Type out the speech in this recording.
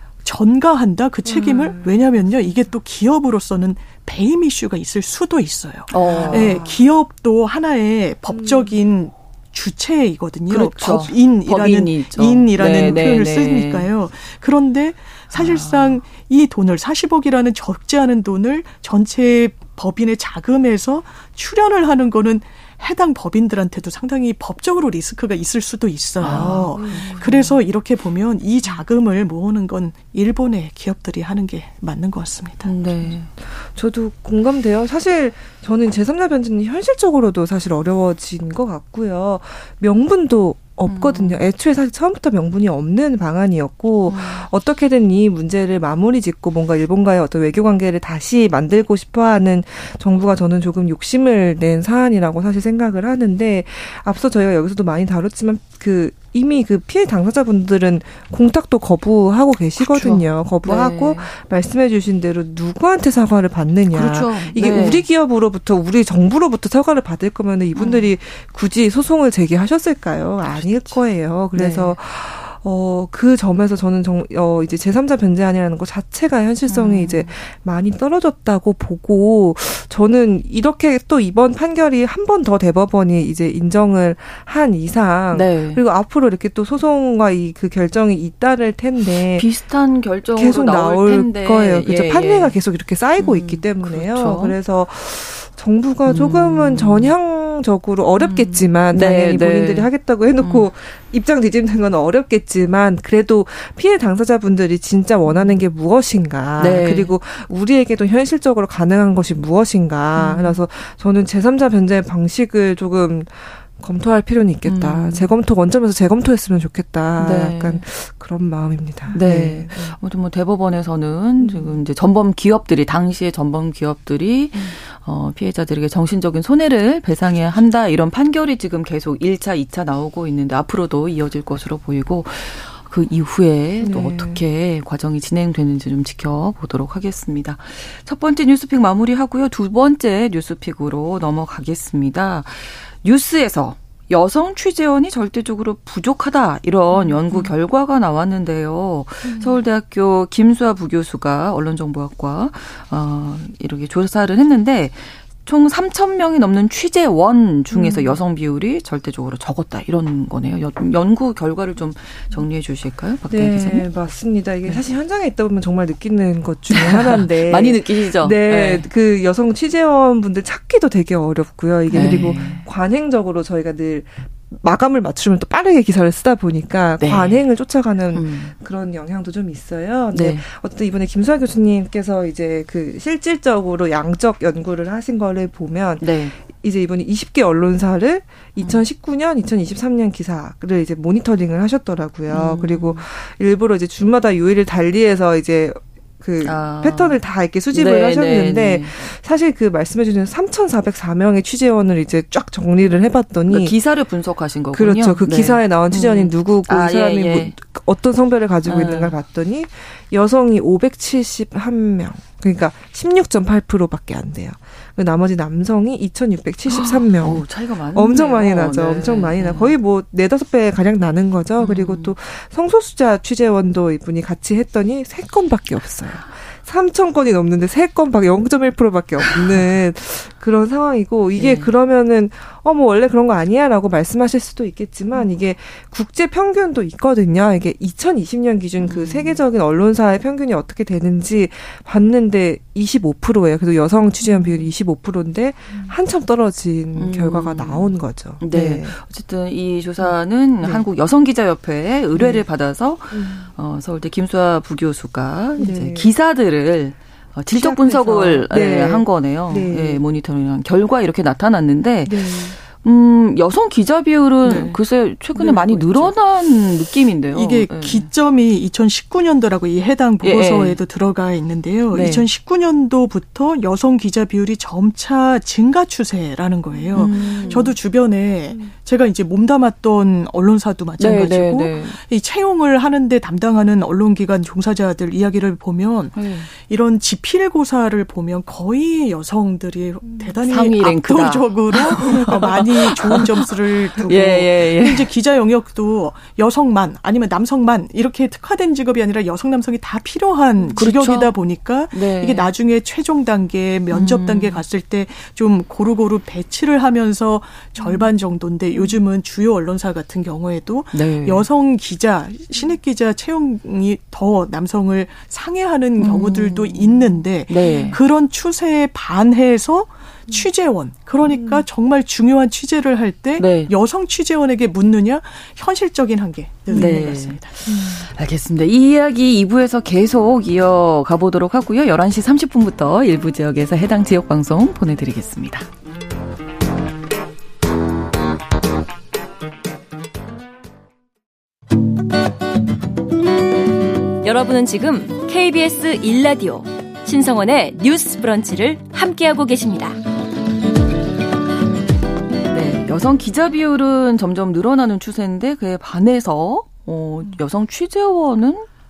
전가한다 그 책임을 음. 왜냐면요 이게 또 기업으로서는 배임 이슈가 있을 수도 있어요. 어. 예, 기업도 하나의 법적인 주체이거든요. 그렇죠. 법인이라는 법인이죠. 인이라는 네, 네, 표현을 네. 쓰니까요. 그런데 사실상 이 돈을 40억이라는 적지 않은 돈을 전체 법인의 자금에서 출연을 하는 거는 해당 법인들한테도 상당히 법적으로 리스크가 있을 수도 있어요. 그래서 이렇게 보면 이 자금을 모으는 건 일본의 기업들이 하는 게 맞는 것 같습니다. 네. 저도 공감돼요. 사실 저는 제3자 변제는 현실적으로도 사실 어려워진 것 같고요. 명분도 없거든요. 애초에 사실 처음부터 명분이 없는 방안이었고 음. 어떻게든 이 문제를 마무리 짓고 뭔가 일본과의 어떤 외교 관계를 다시 만들고 싶어하는 정부가 저는 조금 욕심을 낸 사안이라고 사실 생각을 하는데 앞서 저희가 여기서도 많이 다뤘지만 그 이미 그 피해 당사자분들은 공탁도 거부하고 계시거든요. 그렇죠. 거부하고 네. 말씀해 주신 대로 누구한테 사과를 받느냐. 그렇죠. 이게 네. 우리 기업으로부터 우리 정부로부터 사과를 받을 거면 이분들이 음. 굳이 소송을 제기하셨을까요? 아닐 그렇죠. 거예요. 그래서 네. 어, 그 점에서 저는 정, 어, 이제 제3자 변제안이라는 것 자체가 현실성이 음. 이제 많이 떨어졌다고 보고, 저는 이렇게 또 이번 판결이 한 번 더 대법원이 이제 인정을 한 이상, 네. 그리고 앞으로 이렇게 또 소송과 이 그 결정이 잇따를 텐데, 비슷한 결정으로 계속 나올 텐데. 거예요. 그죠. 예, 판례가 예. 계속 이렇게 쌓이고 음, 있기 때문에요. 그렇죠. 그래서 정부가 조금은 음. 전향적으로 어렵겠지만 음. 당연히 네, 본인들이 네. 하겠다고 해놓고 음. 입장 뒤집는 건 어렵겠지만 그래도 피해 당사자분들이 진짜 원하는 게 무엇인가 네. 그리고 우리에게도 현실적으로 가능한 것이 무엇인가 음. 그래서 저는 제3자 변제 방식을 조금 검토할 필요는 있겠다. 음. 재검토 원점에서 재검토했으면 좋겠다. 네. 약간 그런 마음입니다. 네. 네. 아무튼 뭐 대법원에서는 음. 지금 이제 전범 기업들이 당시에 전범 기업들이 음. 어 피해자들에게 정신적인 손해를 배상해야 한다 이런 판결이 지금 계속 1차, 2차 나오고 있는데 앞으로도 이어질 것으로 보이고 그 이후에 또 네. 어떻게 과정이 진행되는지 좀 지켜보도록 하겠습니다. 첫 번째 뉴스픽 마무리하고요. 두 번째 뉴스픽으로 넘어가겠습니다. 뉴스에서 여성 취재원이 절대적으로 부족하다 이런 음. 연구 결과가 나왔는데요. 음. 서울대학교 김수아 부교수가 언론정보학과 어 이렇게 조사를 했는데 총 3천 명이 넘는 취재원 중에서 음. 여성 비율이 절대적으로 적었다 이런 거네요. 연구 결과를 좀 정리해 주실까요, 박대 네, 기자님? 맞습니다. 이게 네. 사실 현장에 있다 보면 정말 느끼는 것 중에 하나인데 많이 느끼시죠? 네, 네, 그 여성 취재원 분들 찾기도 되게 어렵고요. 이게 네. 그리고 관행적으로 저희가 늘 마감을 맞추면 또 빠르게 기사를 쓰다 보니까 네. 관행을 쫓아가는 음. 그런 영향도 좀 있어요. 네. 어쨌든 이번에 김수아 교수님께서 이제 그 실질적으로 양적 연구를 하신 거를 보면 네. 이제 이번에 20개 언론사를 2019년, 2023년 기사를 이제 모니터링을 하셨더라고요. 음. 그리고 일부러 이제 주마다 요일을 달리해서 이제 그 아. 패턴을 다 이렇게 수집을 네, 하셨는데 네, 네. 사실 그 말씀해 주신 3,404명의 취재원을 이제 쫙 정리를 해봤더니 그러니까 기사를 분석하신 거군요. 그렇죠. 그 네. 기사에 나온 취재원이 음. 누구고 아, 이 사람이 예, 예. 뭐 어떤 성별을 가지고 아. 있는가를 봤더니 여성이 571명 그러니까 16.8%밖에 안 돼요. 그 나머지 남성이 2,673명. 오, 차이가 많네. 엄청 많이 나죠. 네. 엄청 많이 나. 거의 뭐 네다섯 배 가량 나는 거죠. 음. 그리고 또 성소수자 취재원도 이분이 같이 했더니 세 건밖에 없어요. 3천 건이 넘는데 3건밖에 0.1%밖에 없는 그런 상황이고 이게 네. 그러면은 어 뭐 원래 그런 거 아니야라고 말씀하실 수도 있겠지만 음. 이게 국제 평균도 있거든요. 이게 2020년 기준 그 음. 세계적인 언론사의 평균이 어떻게 되는지 봤는데 25%예요. 그래서 여성 취재원 비율이 25%인데 음. 한참 떨어진 음. 결과가 나온 거죠. 네. 네. 어쨌든 이 조사는 네. 한국 여성 기자 협회에 의뢰를 네. 받아서 음. 어, 서울대 김수아 부교수가 이제 네. 기사들을 어, 질적 분석을 네. 한 거네요. 네. 네, 모니터링한 결과 이렇게 나타났는데 네. 음, 여성 기자 비율은 네. 글쎄 최근에 많이 늘어난 있죠. 느낌인데요. 이게 네. 기점이 2019년도라고 이 해당 예, 보고서에도 예. 들어가 있는데요. 네. 2019년도부터 여성 기자 비율이 점차 증가 추세라는 거예요. 음. 저도 주변에 제가 이제 몸담았던 언론사도 마찬가지고 네, 네, 네. 이 채용을 하는데 담당하는 언론기관 종사자들 이야기를 보면 이런 지필고사를 보면 거의 여성들이 대단히 압도적으로 많이 많이 좋은 점수를 두고 예, 예, 예. 이제 기자 영역도 여성만 아니면 남성만 이렇게 특화된 직업이 아니라 여성 남성이 다 필요한 그렇죠. 직업이다 보니까 네. 이게 나중에 최종 단계 면접 음. 단계 갔을 때 좀 고루고루 배치를 하면서 절반 정도인데 요즘은 주요 언론사 같은 경우에도 네. 여성 기자 신입 기자 채용이 더 남성을 상회하는 경우들도 음. 있는데 네. 그런 추세에 반해서 음. 취재원 그러니까 음. 정말 중요한 취재를 할때 네. 여성 취재원에게 묻느냐 현실적인 한계 늘 네. 네. 네 같습니다. 음. 알겠습니다. 이 이야기 2부에서 계속 이어가 보도록 하고요. 11시 30분부터 일부 지역에서 해당 지역 방송 보내드리겠습니다. 여러분은 지금 KBS 1라디오 신성원의 뉴스 브런치를 함께하고 계십니다. 네, 여성 기자 비율은 점점 늘어나는 추세인데 그에 반해서 어, 여성 취재원은